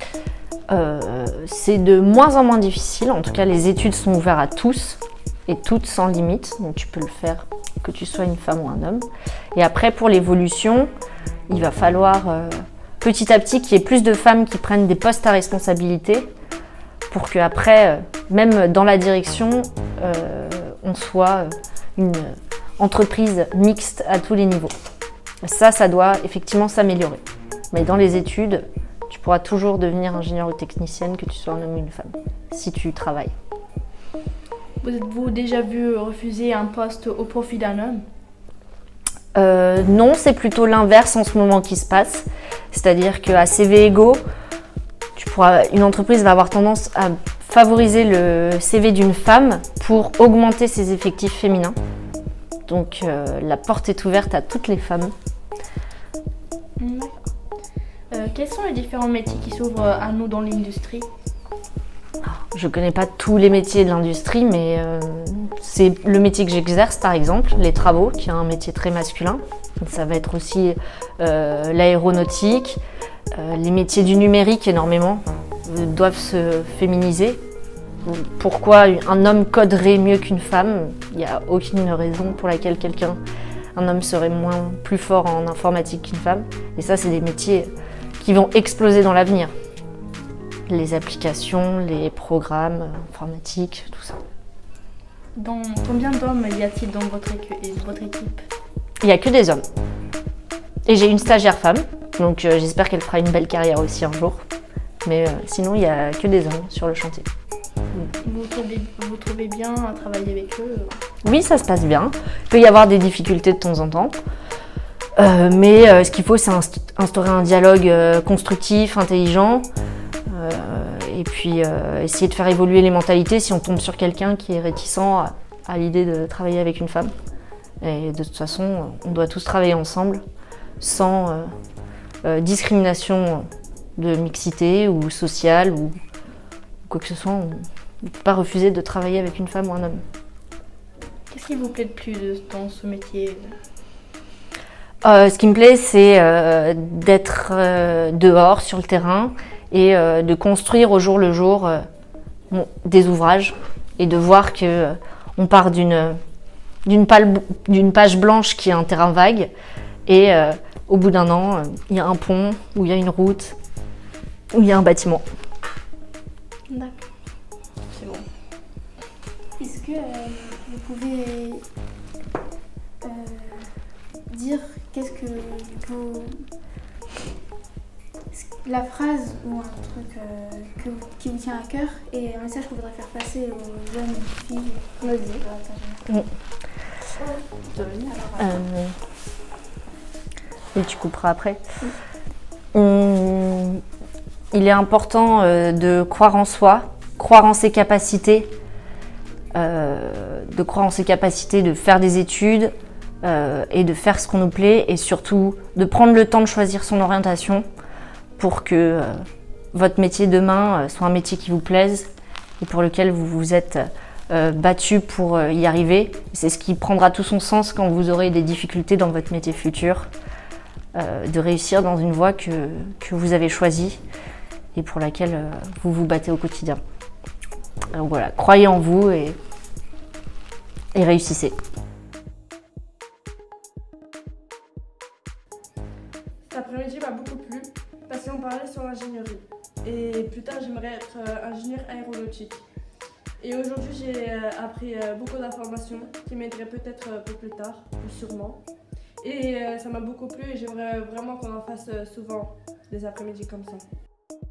Euh, C'est de moins en moins difficile. En tout cas, les études sont ouvertes à tous et toutes sans limite. Donc tu peux le faire que tu sois une femme ou un homme. Et après, pour l'évolution, il va falloir euh, petit à petit qu'il y ait plus de femmes qui prennent des postes à responsabilité pour que après, euh, même dans la direction, on soit une entreprise mixte à tous les niveaux. Ça, ça doit effectivement s'améliorer. Mais dans les études, tu pourras toujours devenir ingénieur ou technicienne, que tu sois un homme ou une femme, si tu travailles. Vous êtes-vous déjà vu refuser un poste au profit d'un homme? Euh, Non, c'est plutôt l'inverse en ce moment qui se passe. C'est-à-dire qu'à CV égaux, tu pourras, une entreprise va avoir tendance à favoriser le CV d'une femme pour augmenter ses effectifs féminins. Donc euh, la porte est ouverte à toutes les femmes. Euh, quels sont les différents métiers qui s'ouvrent à nous dans l'industrie Je ne connais pas tous les métiers de l'industrie, mais euh, c'est le métier que j'exerce par exemple, les travaux, qui est un métier très masculin. Ça va être aussi l'aéronautique, les métiers du numérique énormément doivent se féminiser pourquoi un homme coderait mieux qu'une femme Il n'y a aucune raison pour laquelle quelqu'un, un homme serait moins plus fort en informatique qu'une femme. Et ça, c'est des métiers qui vont exploser dans l'avenir. Les applications, les programmes informatiques, tout ça. Dans combien d'hommes y a-t-il dans votre, équipe? Il n'y a que des hommes. Et j'ai une stagiaire femme, donc euh, j'espère qu'elle fera une belle carrière aussi un jour. Mais euh, sinon, il n'y a que des hommes sur le chantier. Vous vous trouvez bien à travailler avec eux Oui, ça se passe bien. Il peut y avoir des difficultés de temps en temps. Euh, mais euh, ce qu'il faut, c'est instaurer un dialogue euh, constructif, intelligent, et puis essayer de faire évoluer les mentalités si on tombe sur quelqu'un qui est réticent à, l'idée de travailler avec une femme. Et de toute façon, on doit tous travailler ensemble, sans discrimination de mixité ou sociale ou quoi que ce soit. Ne peut pas refuser de travailler avec une femme ou un homme. Qu'est-ce qui vous plaît de plus dans ce métier? Euh, Ce qui me plaît, c'est euh, d'être euh, dehors sur le terrain et de construire au jour le jour des ouvrages et de voir que on part d'une d'une page blanche qui est un terrain vague et au bout d'un an, il y a un pont, ou il y a une route, ou il y a un bâtiment. D'accord. Est-ce que euh, vous pouvez euh, dire qu'est-ce que vous, la phrase ou un truc euh, qui vous tient à cœur et un message que vous voudrez faire passer aux jeunes filles Vas-y. Et tu couperas après. Il est important de croire en soi, croire en ses capacités, euh, de croire en ses capacités de faire des études euh, et de faire ce qu'on nous plaît et surtout de prendre le temps de choisir son orientation pour que euh, votre métier demain soit un métier qui vous plaise et pour lequel vous vous êtes battu pour y arriver. C'est ce qui prendra tout son sens quand vous aurez des difficultés dans votre métier futur, de réussir dans une voie que, que, vous avez choisie et pour laquelle vous vous battez au quotidien. Donc voilà, croyez en vous et réussissez. Cet après-midi m'a beaucoup plu parce qu'on parlait sur l'ingénierie. Et plus tard, j'aimerais être euh, ingénieur aéronautique. Et aujourd'hui, j'ai euh, appris euh, beaucoup d'informations qui m'aideraient peut-être un peu plus tard, ou sûrement. Et ça m'a beaucoup plu et j'aimerais vraiment qu'on en fasse souvent des après-midi comme ça.